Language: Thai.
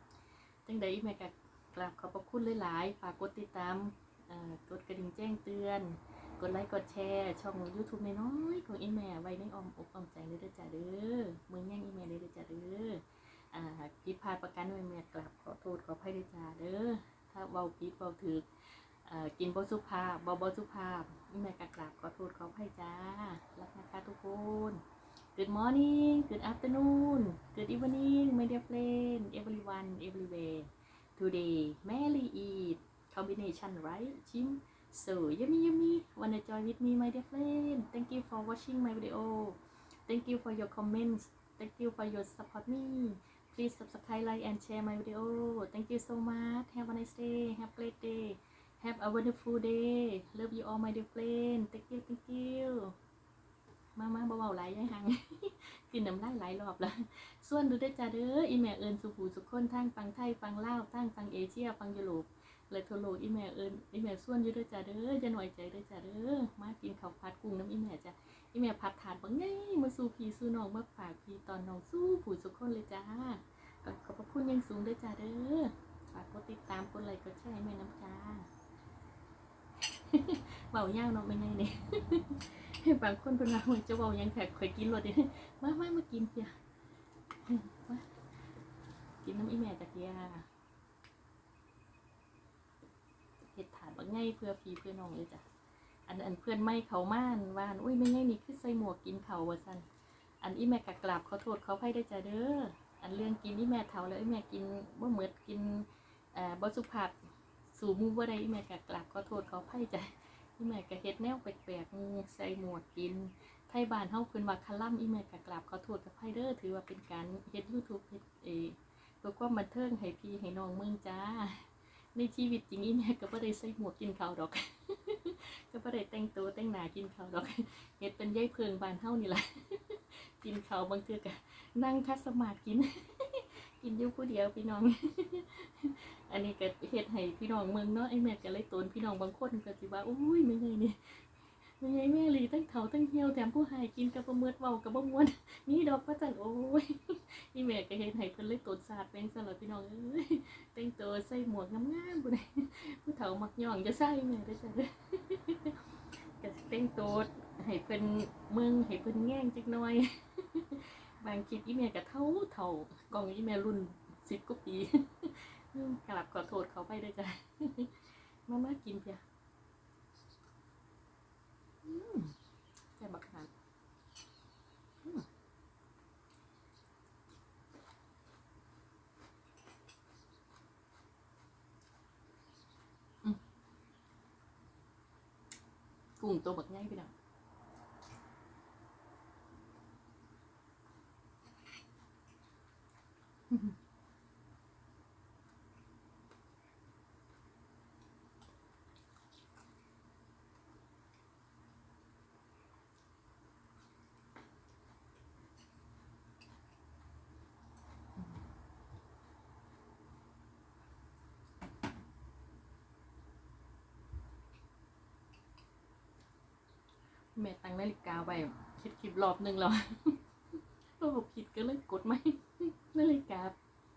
จังใดอีแม่กกราบขอบพระคุณหลายๆฝากกดติดตามเอ่อกดกระดิ่งแจ้งเตือน กดไลค์กดแชร์ ช่อง YouTube น้อยๆของอีแม่ไว้ในอ้อมอกอ้อมใจเลยเด้อจ้าเด้อมือแย่งอีแม่เลยเด้อจ้าเด้อ อ่าผิดพลาดประการด้วยแม่กราบขอโทษขอภัยด้วยจ้าเด้อถ้าเว้าผิดเว้าถูกเอ่อกินบ่สุภาพบ่บ่สุภาพแม่กกราบขอโทษขออภัยจ้ารักนะคะทุกคน Good morning, good afternoon, good evening, my dear friend, everyone, everywhere. Today, Mary eat combination right? Chim. So yummy, yummy. Wanna join with me, my dear friend? Thank you for watching my video. Thank you for your comments. Thank you for your support me. Please subscribe, like, and share my video. Thank you so much. Have a nice day. Have a great day. Have a wonderful day. Love you all, my dear friend. Thank you, thank you. มามาเบาๆไหลายายหังกินน้ำลายไหลายรอบแล้วส่วนดูได้จ้าเด้ออีแม่เอิญสุผูสุขคนทางฟังไทยฟังลาวทางฟังเอเชียฟังยุโรปเลยทั่วโลกอีแม่เอิญอีแม่ส่วนอยู่ด้วยจ้าเด้อจะหน่อยใจด้วยจ้าเด้อมากินข้าวผัดกุ้งน้ำอีแม่จ้ะอีแม่ผัดถาดบางไงมาสู่พีสู่น้องมาฝากพีตอนน้องสู้ผู้สุขคนเลยจ้า ก็ขอบพระคุณยังสูงด้วยจ้าเด้อฝากกดติดตามกดไลค์กดแชร์ให้แม่น้ำจ้าเบาย่างเนาะไม่ไงเนี่ยบางคนเป็นว่าจะเบายังแขกข่อยกินรสดิมามามากินเพียมากินน้ำอีแม่จากเพียเห็ดถาดบางไงเพื่อพีเพื่อน้องเลยจ้ะอันอันเพื่อนไม่เขาม่านว่านอุ้ยไม่ไงนี่คือใส่หมวกกินเขาว่าสันอันอีแม่กะกราบเขาโทษเขาไพ่ได้จ้ะเด้อ อันเรื่องกินอีแม่เท่าแล้วอีแม่กินบ่เหมือดกินเอ่อบ่สุภาพสู่มูบ่ได้แม่กะกราบเขาโทษเขาไพ่ใจ้ะอีแม่ก็เฮ็ดแนวแปลกๆใส่หมวกกินไทยบ้านเฮาเพิ่นว่าคาล่ำอีแม่ก็กราบขอโทษกับไผเด้อถือว่าเป็นการเฮ็ด YouTube เฮ็ดเออเพื่อความบันเทิงให้พี่ให้น้องเมืองจ้า ในชีวิตจริงอีแม่ก็บ่ได้ใส่หมวกกินข้าวดอก ก็บ่ได้แต่งตัวแต่งหน้ากินข้าวดอกเฮ็ดเป็นยายเพิงบ้านเฮานี่ล่ะ กินข้าวบางเทื่อก็นั่งคัดสมาธิกิน กินอยู่ผู้เดียวพี่น้อง อันนี้ก็เฮ็ดให้พี่น้องเมืองเนาะไอ้แม่ก็เลยตนพี่น้องบางคนก็สิว่าอุ้ยไม่ไงนี่ไม่ไงแม่หลีทั้งเฒ่าทั้งเหี่ยวแถมผู้หายกินกับบ่เมิดเว้ากับบ่มวนนี่ดอกพระจันโอ้ยนี่แม่ก็เฮ็ดให้เพิ่นเลยตนศาสตร์เป็นซั่นล่ะพี่น้องเอ้ยแต่งตัวใส่หมวกงามๆผู้ใดผู้เฒ่ามักย่องจะใส่แม่ได้จ้ะก็สิแต่งตัว ให้เป็นเมืองให้เป็นแง่งจักหน่อย บางคิดอีเมลก็เท่าเท่ากองอีเมลรุ่นสิบกว่าปีกลับขอโทษเขาไปด้วยจ้ะมามากินเพียแซ่บักขนาดกุ้งตัวบักง่ายไปหน่อย แม่ตั้งนาฬิกาไว้คิดคลิปรอบหนึ่งแล้ว ก็บอกผิดก็เลยกดไหมนาฬิกา